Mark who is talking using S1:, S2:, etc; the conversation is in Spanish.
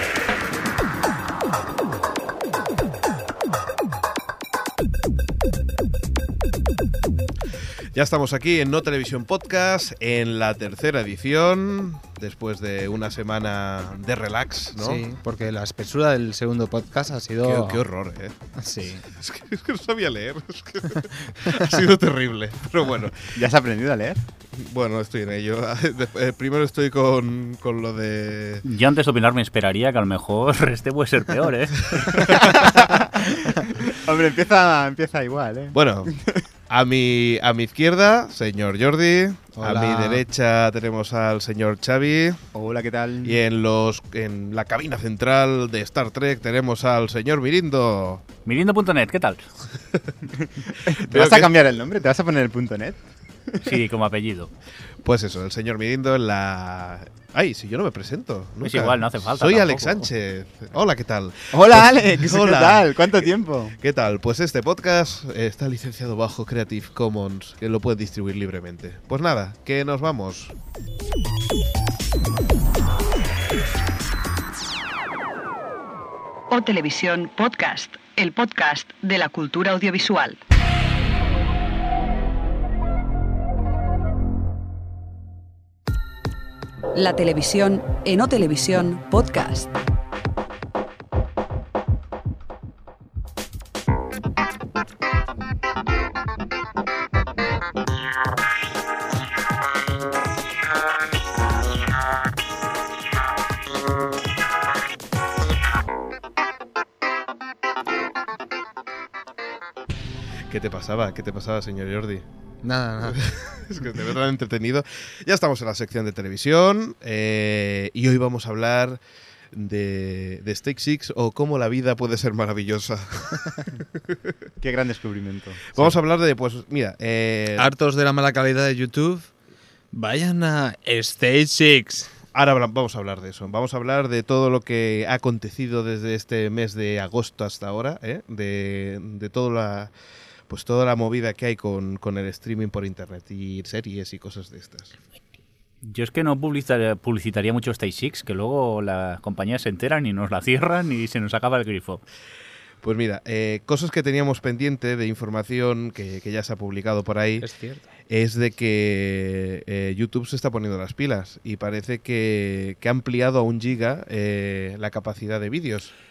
S1: Ya estamos aquí en No Televisión Podcast, en la tercera edición, después de una semana de relax, ¿no?
S2: Sí, porque la espesura del segundo podcast ha
S1: Qué,
S3: Oh.
S2: sido.
S1: qué horror, ¿eh?
S2: Sí.
S1: Es que, es que no sabía leer, es que ha sido terrible, pero bueno.
S3: ¿Ya has aprendido a leer?
S1: Bueno, estoy en ello. Eh, Primero estoy con, con lo de...
S4: Yo antes de opinar me esperaría que a lo mejor este puede ser peor, ¿eh?
S3: Hombre, empieza, empieza igual, ¿eh?
S1: Bueno, a mi, a mi izquierda, señor Jordi,
S2: Hola.
S1: a mi derecha tenemos al señor Xavi,
S3: Hola, ¿qué tal?
S1: y en, los, en la cabina central de Star Trek tenemos al señor Mirindo.
S4: Mirindo.net, ¿qué tal?
S3: ¿Te vas
S1: Veo
S3: a
S1: que-
S3: cambiar el nombre? ¿Te vas a poner el punto net?
S4: Sí, como apellido.
S1: Pues eso, el señor Mirindo en la... Ay, si yo no me presento. nunca.
S4: igual, no hace falta
S1: Soy Alex
S4: tampoco.
S1: Sánchez. Hola, ¿qué tal?
S3: Hola, Alex.
S1: hola.
S3: ¿Qué tal? ¿Cuánto tiempo?
S1: ¿Qué tal? Pues este podcast está licenciado bajo Creative Commons, que lo puedes distribuir libremente. Pues nada, que nos vamos.
S5: O Televisión Podcast, el podcast de la cultura audiovisual. La televisión en O Televisión Podcast.
S1: ¿Qué te pasaba? ¿Qué te pasaba, señor Jordi?
S2: Nada, nada.
S1: Es que te veo tan entretenido. Ya estamos en la sección de televisión eh, y hoy vamos a hablar de, de Stake Six o cómo la vida puede ser maravillosa.
S3: Qué gran descubrimiento.
S1: Vamos a hablar de, pues, mira, eh,
S2: Hartos de la mala calidad de YouTube, vayan a Stage 6.
S1: ahora habla- vamos a hablar de eso. Vamos a hablar de todo lo que ha acontecido desde este mes de agosto hasta ahora, ¿eh? de, de toda la... Pues toda la movida que hay con, con el streaming por internet y series y cosas de estas.
S4: Yo es que no publicitar- publicitaría mucho Stay Six, que luego las compañías se enteran y nos la cierran y se nos acaba el grifo.
S1: Pues mira, eh, cosas que teníamos pendiente de información que, que ya se ha publicado por ahí.
S2: Es cierto.
S1: es de que eh, YouTube se está poniendo las pilas y parece que, que ha ampliado a un giga eh, la capacidad de vídeos.